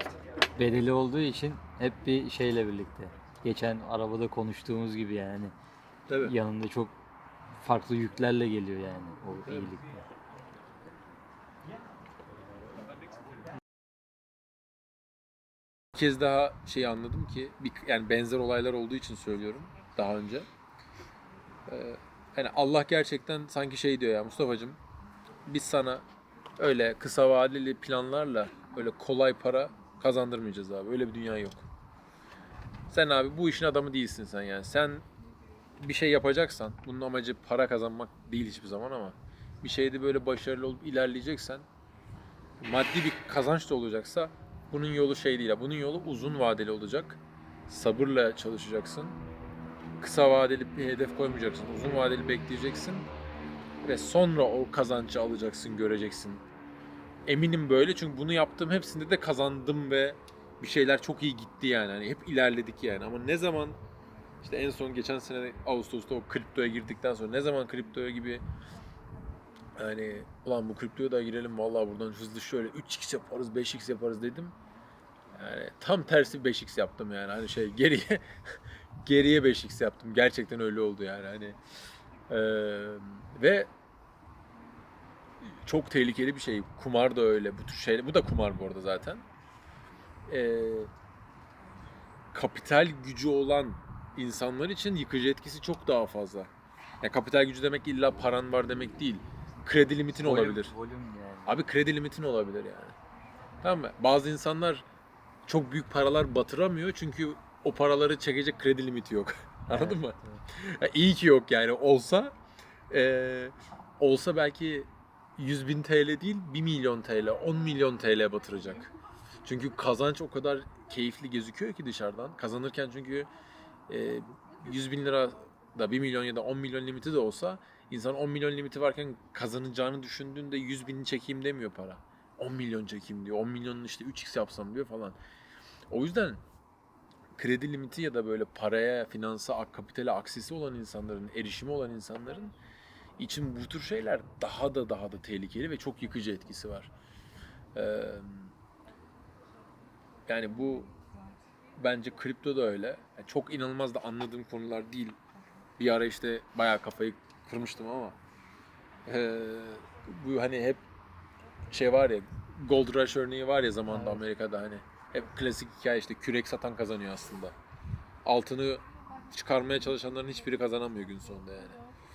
bedeli olduğu için hep bir şeyle birlikte. Geçen arabada konuştuğumuz gibi yani. tabii. Yanında çok farklı yüklerle geliyor yani o iyilikle. bir kez daha şey anladım ki bir, yani benzer olaylar olduğu için söylüyorum daha önce. Ee, hani Allah gerçekten sanki şey diyor ya Mustafa'cığım biz sana öyle kısa vadeli planlarla öyle kolay para kazandırmayacağız abi. Öyle bir dünya yok. Sen abi bu işin adamı değilsin sen yani. Sen bir şey yapacaksan bunun amacı para kazanmak değil hiçbir zaman ama bir şeyde böyle başarılı olup ilerleyeceksen maddi bir kazanç da olacaksa bunun yolu şey değil. Bunun yolu uzun vadeli olacak. Sabırla çalışacaksın. Kısa vadeli bir hedef koymayacaksın. Uzun vadeli bekleyeceksin. Ve sonra o kazancı alacaksın, göreceksin. Eminim böyle çünkü bunu yaptığım hepsinde de kazandım ve bir şeyler çok iyi gitti yani. Hani hep ilerledik yani. Ama ne zaman işte en son geçen sene Ağustos'ta o kriptoya girdikten sonra ne zaman kriptoya gibi yani ulan bu kriptoya da girelim vallahi buradan hızlı şöyle 3x yaparız 5x yaparız dedim. Yani tam tersi 5x yaptım yani hani şey geriye geriye 5x yaptım. Gerçekten öyle oldu yani hani Eee, ve çok tehlikeli bir şey. Kumar da öyle. Bu tür şeyler. Bu da kumar bu arada zaten. Eee, kapital gücü olan insanlar için yıkıcı etkisi çok daha fazla. Yani kapital gücü demek illa paran var demek değil. Kredi limitin olabilir. Volüm yani. Abi kredi limitin olabilir yani. Tamam mı? Bazı insanlar çok büyük paralar batıramıyor çünkü o paraları çekecek kredi limiti yok. Anladın mı? Ya iyi ki yok yani. Olsa eee, olsa belki 100 bin TL değil 1 milyon TL, 10 milyon TL batıracak. Çünkü kazanç o kadar keyifli gözüküyor ki dışarıdan. Kazanırken çünkü eee 100 bin lira da 1 milyon ya da 10 milyon limiti de olsa insan 10 milyon limiti varken kazanacağını düşündüğünde 100 bini çekeyim demiyor para. 10 milyon çekeyim diyor. 10 milyonun işte 3x yapsam diyor falan. O yüzden kredi limiti ya da böyle paraya, finansa, kapitale aksesi olan insanların, erişimi olan insanların için bu tür şeyler daha da daha da tehlikeli ve çok yıkıcı etkisi var. Ee, yani bu bence kripto da öyle. Yani çok inanılmaz da anladığım konular değil. Bir ara işte bayağı kafayı kırmıştım ama ee, bu hani hep şey var ya Gold Rush örneği var ya zamanında Evet. Amerika'da hani hep klasik hikaye işte kürek satan kazanıyor aslında. Altını çıkarmaya çalışanların hiçbiri kazanamıyor gün sonunda yani.